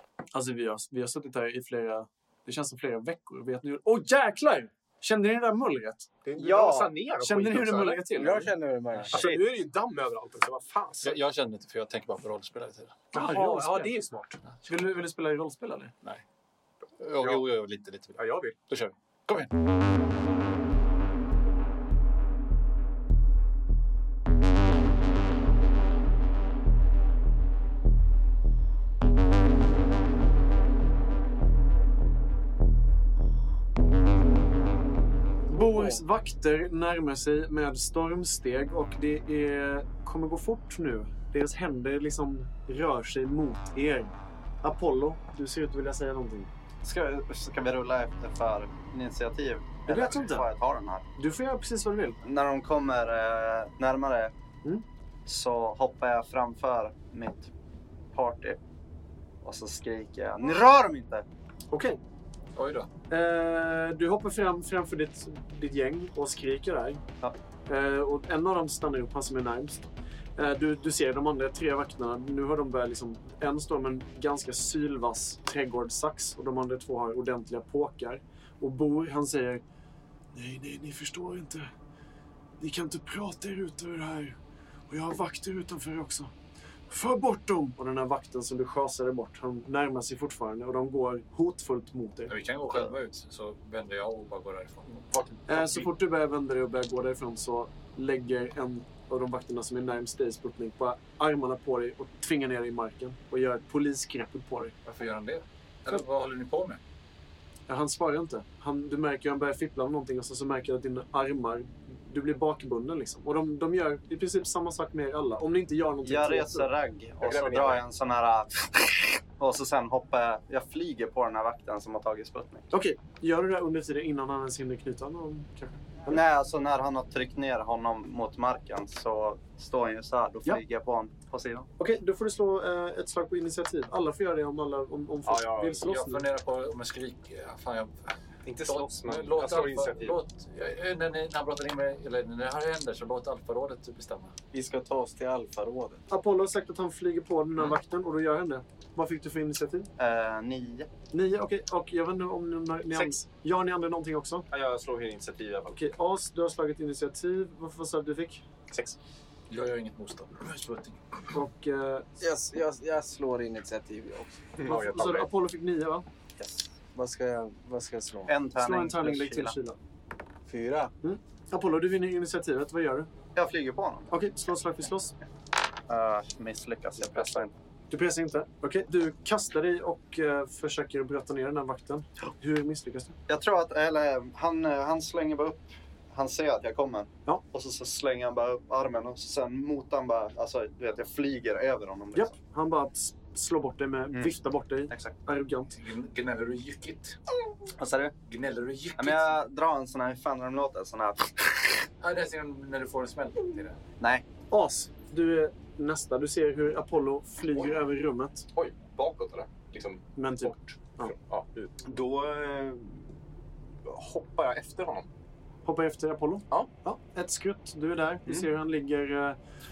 Alltså vi har, vi har suttit här i flera, det känns som flera veckor. Vet ni, åh jäklar! Kände ni det där mullret? Ja. Kände ni hur det mullrade till? Jag känner det med. Alltså, nu är det ju damm överallt också. Vad fan. Jag, jag känner inte för jag tänker bara på rollspel hela tiden. Jaha, ja, det är ju smart. Vill du, vill du spela i rollspel eller? Nej. Jo, jo, jo, lite, lite. Ja, jag vill. Då kör vi. Kom igen. Boris vakter närmar sig med stormsteg och det är, kommer gå fort nu. Deras händer liksom rör sig mot er. Apollo, du ser ut att vilja säga någonting. Ska, ska vi rulla efter för initiativ? Det jag inte. får jag ta den här? Du får göra precis vad du vill. När de kommer eh, närmare Mm. så hoppar jag framför mitt party. Och så skriker jag. Ni rör dem inte! Okej. Oj då. Eh, du hoppar fram framför ditt, ditt gäng och skriker där. Ja. Eh, och en av dem stannar upp, han som är närmst. Eh, du, du ser de andra tre vakterna. Nu har de börjat liksom... En står med en ganska sylvass trädgårdssax och de andra två har ordentliga påkar. Och Bor, han säger... Nej, nej, ni förstår inte. Ni kan inte prata er ut ur det här. Och jag har vakter utanför också. För bort dem! Och den här vakten som du schasade bort, han närmar sig fortfarande och de går hotfullt mot. Men vi kan gå själva ut så vänder jag och bara går därifrån. Eh, så fort du börjar vända dig och börjar gå därifrån så lägger en av de vakterna som är närmst dig, Sputnik, bara armarna på dig och tvingar ner dig i marken och gör ett polisgrepp på dig. Varför gör han det? Eller vad håller ni på med? Ja, han svarar inte. Han, du märker att han börjar fippla med någonting och så, så märker du att dina armar, du blir bakbunden liksom. Och de, de gör i princip samma sak med er alla. Om ni inte gör någonting. Jag reser ragg och så drar jag en sån här... Och så sen hoppar jag. Jag flyger på den här vakten som har tagit Sputnik. Okej, gör du det under tiden innan han ens hinner knyta honom kanske? Nej, alltså när han har tryckt ner honom mot marken så står han ju så här. Då Ja. flyger jag på honom på sidan. Okej, då får du slå eh, ett slag på initiativ. Alla får göra det om alla om, om Ja, folk ja, vill slåss Jag funderar på om jag skriker. Ja, fan, jag... Inte slåss, men låt jag tar Alfa, initiativ. låt, när, ni, när han pratar in med, eller när det här händer så låt Alfarådet bestämma. Vi ska ta oss till Alfarådet. Apollo har sagt att han flyger på den här Mm. vakten och då gör han det. Vad fick du för initiativ? Eh, nio. Nio, okej. Och jag vet inte om ni, ni, ni Sex. Gör ni andra någonting också? Ja, jag slår initiativ i alla fall. Okej, As, du har slagit initiativ. Vad, sa du du fick? Sex. Jag gör inget motstånd. Och eh, Jag, jag, jag slår initiativ också. Mm, så. Apollo fick nio va? Vad ska jag, vad ska jag slå? En tärning, Slå en tärning, lägg till kyla. Fyra? Apollo, du vinner initiativet. Vad gör du? Jag flyger på honom. Okej, slå slag för slåss. Uh, misslyckas. Jag pressar inte. Du pressar inte. Okej, du kastar dig och eh, försöker brotta ner den här vakten. Hur misslyckas du? Jag tror att, eller han, eh, han slänger bara upp. Han ser att jag kommer. Ja. Och så, så slänger han bara upp armen och så sen motar han bara, alltså du vet jag flyger över honom. Japp, Liksom. han bara s- slår bort dig med, Mm. viftar bort dig. Exakt. Arrogant. Gn- Gnäller du jyckigt? Vad sa du? Gnäller du Ja, jyckigt? men jag drar en sån här, hur fan de låter? Sån här... Ja, det är när du får en smäll. Det. Nej. As, du är nästa. Du ser hur Apollo flyger Oj. över rummet. Oj, bakåt eller? Liksom Men typ, bort. Ja. Ja, ut. Då eh, hoppar jag efter honom. hoppar efter Apollo. Ja. ja. Ett skrutt, du är där. Du Mm. ser hur han ligger...